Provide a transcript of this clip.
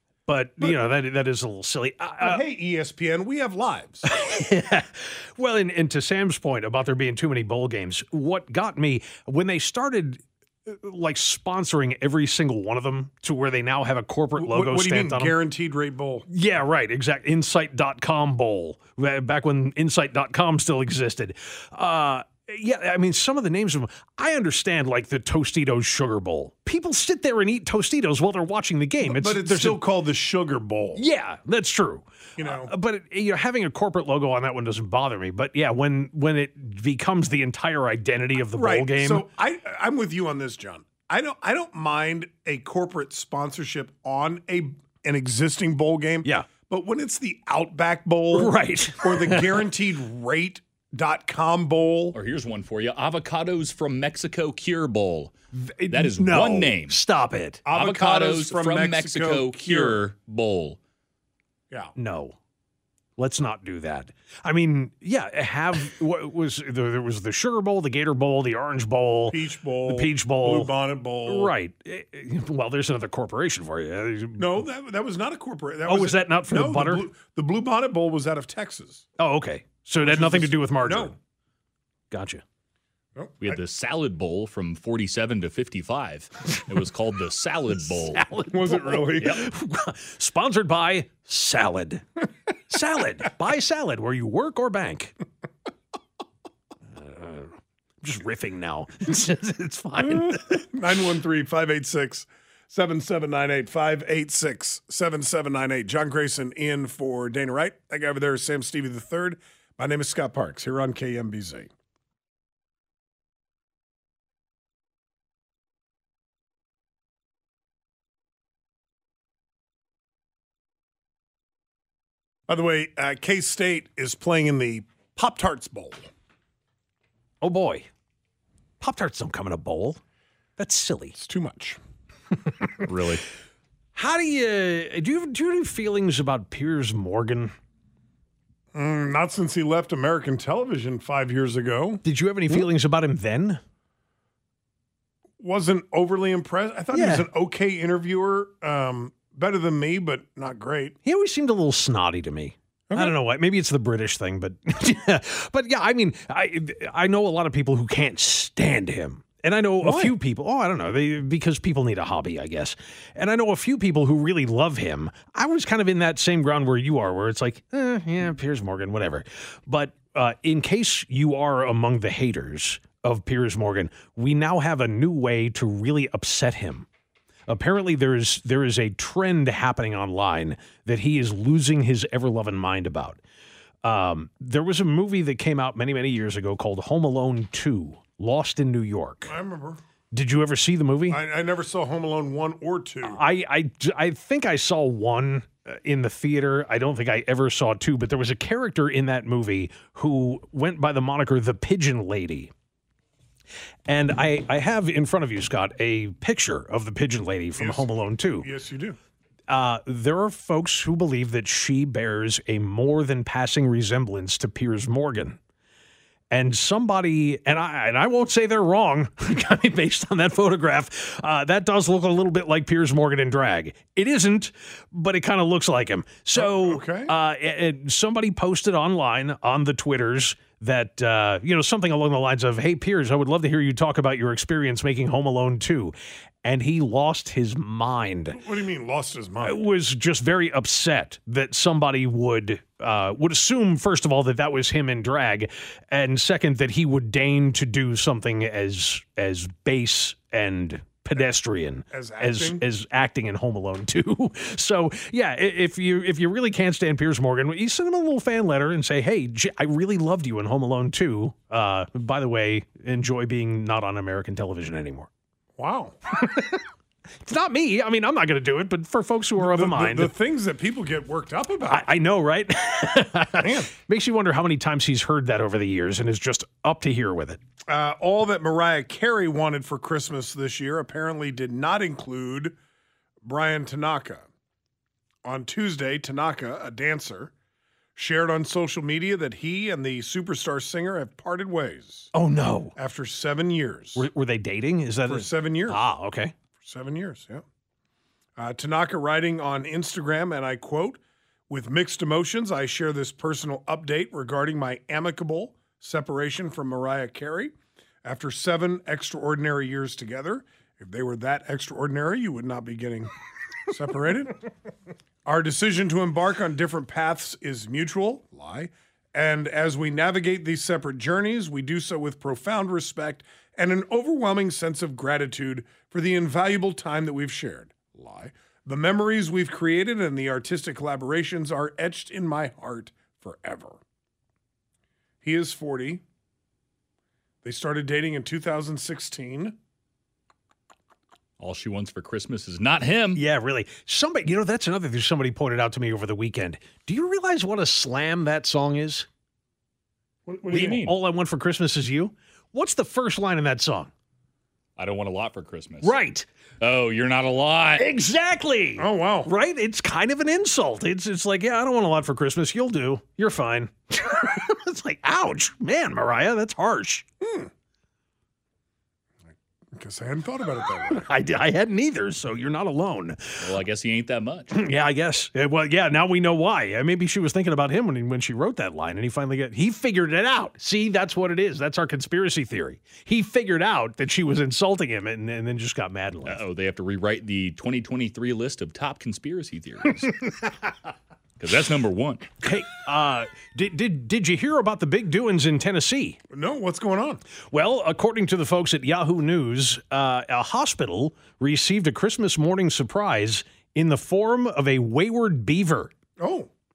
But, you know that that is a little silly. I, I- But hey, E ESPN, we have lives. Well, and, and to Sam's point about there being too many bowl games, what got me when they started uh, like sponsoring every single one of them to where they now have a corporate Wh- logo what, do you mean stamped on them. guaranteed rate bowl? Yeah, right. Exact. Insight.com bowl uh, back when Insight.com still existed. Uh, yeah, I mean, some of the names of them, I understand, like the Tostitos Sugar Bowl. People sit there and eat Tostitos while they're watching the game. but it's there's a- still called the Sugar Bowl. yeah, that's true. You know. Uh, but it, you know, having a corporate logo on that one doesn't bother me. But yeah, when when it becomes the entire identity of the bowl game, So I I'm with you on this, John. I don't I don't mind a corporate sponsorship on a an existing bowl game. Yeah. But when it's the Outback Bowl Right. or the guaranteed rate dot com bowl. Or here's one for you: Avocados from Mexico Cure Bowl. It- That is no, one name. Stop it. Avocados, from, Mexico, Cure Bowl. Yeah. No, let's not do that. I mean, yeah, have what was there, there was the Sugar Bowl, the Gator Bowl, the Orange Bowl, Peach Bowl. the Peach Bowl, Blue Bonnet Bowl. Right. Eh, eh, Well, there's another corporation for you. No, that, that was not a corporate. That Oh, was that not for the no, butter? blue, the Blue Bonnet Bowl was out of Texas. Oh, okay. So it had nothing to do with margarine. No. Gotcha. No, We had the Salad Bowl from 47 to 55. It was called the Salad Bowl. was it really? Sponsored by Salad. salad. Buy salad where you work or bank. Uh, I'm just riffing now. it's, it's fine. 913-586-7798 586-7798 john grayson in for dana wright that guy over there is sam stevie the third my name is scott parks here on kmbz by the way uh, k-state is playing in the pop tarts bowl Oh boy. Pop Tarts don't come in a bowl. That's silly. it's too much Really? How do you do you do you have any feelings about Piers Morgan? Mm, not since he left american television five years ago Did you have any feelings about him then? wasn't overly impressed. I thought he was Yeah. an okay interviewer, um, better than me, but not great. He always seemed a little snotty to me. I don't know why. Maybe it's the British thing, but but yeah, I mean, I I know a lot of people who can't stand him. And I know a few people. Oh, I don't know. They, because people need a hobby, I guess. And I know a few people who really love him. I was kind of in that same ground where you are, where it's like, eh, yeah, Piers Morgan, whatever. But uh, in case you are among the haters of Piers Morgan, we now have a new way to really upset him apparently there is there is a trend happening online that he is losing his ever loving mind about. Um, there was a movie that came out many many years ago called Home Alone Two: Lost in New York. I remember. Did you ever see the movie? I, I never saw Home Alone one or two. I, I, I think I saw one uh, in the theater. I don't think I ever saw two, but there was a character in that movie who went by the moniker the Pigeon Lady. And I, I have in front of you, Scott, a picture of the Pigeon Lady from Home Alone 2. yes, you do. Uh, there are folks who believe that she bears a more than passing resemblance to Piers Morgan. And somebody, and I, and I won't say they're wrong, I mean, based on that photograph, uh, that does look a little bit like Piers Morgan in drag. It isn't, but it kind of looks like him. So, okay. uh, it- it- somebody posted online on the Twitters that uh, you know something along the lines of, "Hey Piers, I would love to hear you talk about your experience making Home Alone 2. and he lost his mind What do you mean lost his mind? was just very upset that somebody would uh, would assume first of all that that was him in drag, and second that he would deign to do something as as base and pedestrian As as acting? as acting in Home Alone too. so yeah, i- if you if you really can't stand Piers Morgan, you send him a little fan letter and say, hey, J- I really loved you in Home Alone too. Uh, by the way, enjoy being not on American television anymore. Wow. It's not me. I mean, I'm not going to do it, but for folks who are of the, a mind. The, the things that people get worked up about. I, I know, right? Makes you wonder how many times he's heard that over the years and is just up to here with it. Uh, all that Mariah Carey wanted for Christmas this year apparently did not include Brian Tanaka. On Tuesday, Tanaka, a dancer, shared on social media that he and the superstar singer have parted ways Oh, no. after seven years. Were, were they dating? Is that for it? seven years. Ah, okay. Seven years, yeah. Uh, Tanaka writing on Instagram, and I quote, with mixed emotions, I share this personal update regarding my amicable separation from Mariah Carey. After seven extraordinary years together, if they were that extraordinary, you would not be getting separated. Our decision to embark on different paths is mutual. Lie. And as we navigate these separate journeys, we do so with profound respect and an overwhelming sense of gratitude for the invaluable time that we've shared. Lie. The memories we've created and the artistic collaborations are etched in my heart forever. He is 40. They started dating in 2016. All she wants for Christmas is not him. Yeah, really. Somebody, you know, that's another thing somebody pointed out to me over the weekend. Do you realize what a slam that song is? What, What do you mean? All I want for Christmas is you. What's the first line in that song? I don't want a lot for Christmas. Right. Oh, you're not a lot. Exactly. Oh, wow. Right? It's kind of an insult. It's it's like, yeah, I don't want a lot for Christmas. You'll do. You're fine. it's like, ouch, man, Mariah, that's harsh. Because I hadn't thought about it that way. I, I hadn't either, so you're not alone. Well, I guess he ain't that much. Yeah, I guess. Uh, Well, yeah, now we know why. Uh, Maybe she was thinking about him when when she wrote that line, and he finally got he figured it out. See, that's what it is. That's our conspiracy theory. He figured out that she was insulting him, and, and then just got mad and left. Oh, they have to rewrite the 2023 list of top conspiracy theories. Because that's number one. Hey, uh, did did did you hear about the big doings in Tennessee? no, what's going on? Well, according to the folks at Yahoo News, uh, a hospital received a Christmas morning surprise in the form of a wayward beaver. Oh,